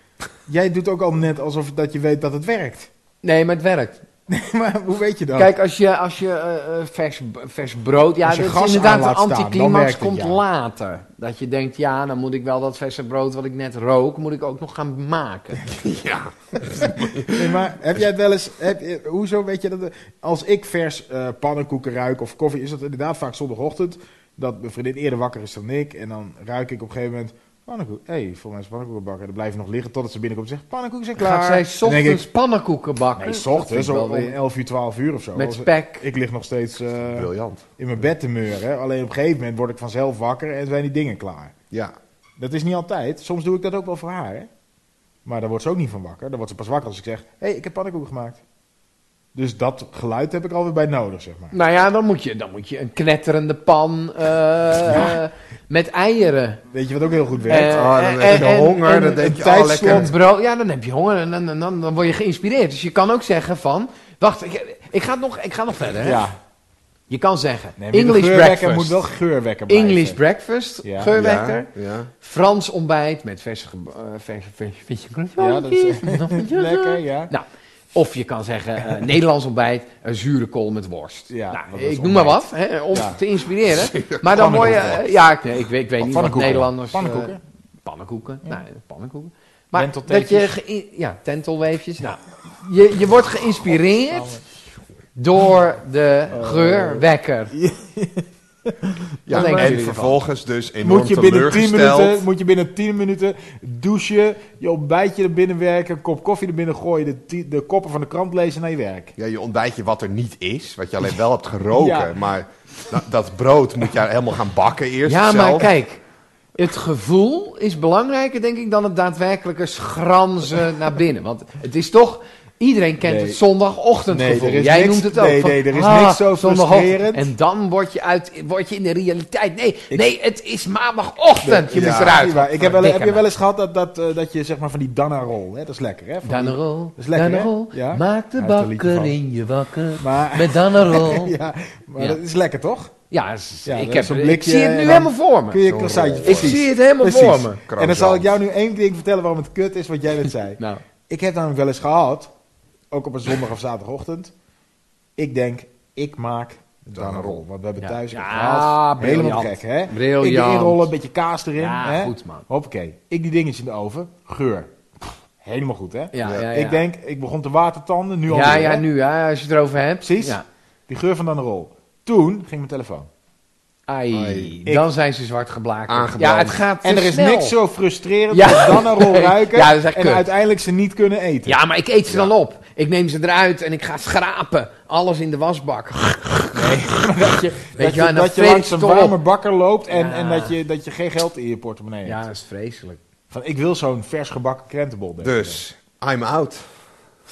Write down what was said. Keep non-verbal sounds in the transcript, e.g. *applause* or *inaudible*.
Jij doet ook al net alsof dat je weet dat het werkt. *laughs* Nee, maar het werkt. maar hoe weet je dat? Kijk, als je, als je eh, eh, vers, vers brood... Ja, Als je dat is gas aan inderdaad een laat staan, dan anticlimax werkt het, komt ja. later. Dat je denkt, ja, dan moet ik wel dat verse brood wat ik net rook... moet ik ook nog gaan maken. Ja, Nee, maar heb jij het wel eens, heb, je- hoezo weet je dat, als ik vers eh, pannenkoeken ruik of koffie, is dat inderdaad vaak zondagochtend. dat mijn vriendin eerder wakker is dan ik. En dan ruik ik op een gegeven moment pannenkoek. Hé, hey, volgens mij is pannenkoeken bakken. En dan blijf je nog liggen totdat ze binnenkomt en zegt pannenkoeken zijn klaar. Gaat zij Dan denk ochtends ik, pannenkoeken bakken? Nee, Dat s vind ik ochtends, wel om weer- 11 uur, 12 uur of zo. Met Als- spek. Ik lig nog steeds eh, Briljant. in mijn bed te meuren. Alleen op een gegeven moment word ik vanzelf wakker en zijn die dingen klaar. Ja. Dat is niet altijd. Soms doe ik dat ook wel voor haar. Hè? Maar daar wordt ze ook niet van wakker. Dan wordt ze pas wakker als ik zeg: hé, hey, ik heb pannenkoeken gemaakt. Dus dat geluid heb ik alweer bij nodig, zeg maar. Nou ja, dan moet je, dan moet je een knetterende pan eh, eh, met eieren. Weet je wat ook heel goed werkt? Eh, oh, dan eh, heb je en- honger, en- dan en denk een je, oh, lekker. tijdslot, bro- ja, dan heb je honger en dan, dan, dan, dan word je geïnspireerd. Dus je kan ook zeggen van... Wacht, ik, ik, ga, nog, ik ga nog verder. Hè? ja. Je kan zeggen, Nee, maar de English geurwekker breakfast. moet wel geurwekker blijven. English breakfast, Ja. geurwekker. Ja. ja. Frans ontbijt met verse... ge- eh, verse, verse, verse Ja, *laughs* dat is lekker, ja. Nou, of je kan zeggen, eh, *laughs* Nederlands ontbijt, een zure kool met worst. Ja, Nou, want dat is ik noem maar ontbijt. wat, hè, om Ja. te *laughs* inspireren. Maar dan word je... eh, ja, ik, ik, weet- ik weet niet wat pannenkoeken. Nederlanders... eh, Pannenkoeken. pannenkoeken, nou, pannenkoeken. Maar dat je... Wentelteefjes. geïn- ja, tentelweefjes. Nou, je, je wordt geïnspireerd door de Oh. *laughs* geurwekker. Ja, denken en jullie ervan? vervolgens dus enorm Moet je, binnen 10 teleurgesteld. minuten, moet je binnen 10 minuten douchen, je ontbijtje er binnen werken, een kop koffie er binnen gooien, de, ti- de koppen van de krant lezen naar je werk. Ja, je ontbijt je wat er niet is, wat je alleen wel hebt geroken. Ja. Maar da- dat brood moet je helemaal gaan bakken eerst Ja, zelf. maar kijk. Het gevoel is belangrijker, denk ik, dan het daadwerkelijke schranzen naar binnen. Want het is toch... Iedereen kent Nee. het zondagochtendgevoel. Nee, er is Jij niks- noemt het ook. nee, van, nee, er is ah, niks zo zondagochtend. frustrerend. En dan word je, uit, word je in de realiteit. Nee, nee het is maandagochtend. Je Ja. moet eruit. Niet waar. Ik heb, wel, heb Verdikke je me. wel eens gehad dat, dat, eh, dat je zeg maar van die Danarol, hè, dat is lekker hè? Van die- Danarol, is lekker, hè? Danarol, Ja. maak de Hij heeft er een liedje bakker van. in je wakker. Maar, Met *laughs* Danarol. ja, ja, maar Ja. dat is lekker toch? s- Ja, ik, dat heb, is zo'n ik blikje zie het en nu dan helemaal voor Kun me. je een croissantje Ik zie het helemaal voor me. En dan zal ik jou nu één ding vertellen waarom het kut is wat jij *laughs* net zei. Nou, Ik heb namelijk wel eens gehad, ook op een zondag of zaterdagochtend. Ik denk, ik maak dan een rol. Want we hebben Ja. thuis Ja, gehaald. Helemaal briljant. gek, hè? Briljant. Ik inrollen, een beetje kaas erin. Ja, hè? goed, man. Hoppakee. Ik die dingetjes in de oven. Geur. Pff, Helemaal goed, hè? ja, ja, ja. Ik denk, ik begon te watertanden. Nu al Ja, weer, ja, hè? nu, ja, als je het erover hebt. Precies. Ja. Die geur van dan een rol. Toen ging mijn telefoon. Ai, Ai. dan zijn ze zwart geblakerd. Aangebrand. Ja, het gaat te En er is snel. niks zo frustrerend *laughs* Ja. als dan een rol Nee. ruiken Ja, dat is echt en kut. uiteindelijk ze niet kunnen eten. Ja, maar ik eet ze dan op. Ik neem ze eruit en ik ga schrapen. Alles in de wasbak. *laughs* dat je, dat je je, wel, en dan dat je vreet langs een het toch warme op. bakker loopt en, Ja. en dat, je, dat je geen geld in je portemonnee Ja, hebt. dat is vreselijk. Van, ik wil zo'n vers gebakken krentenbol. denk ik. Dus, I'm out. *laughs*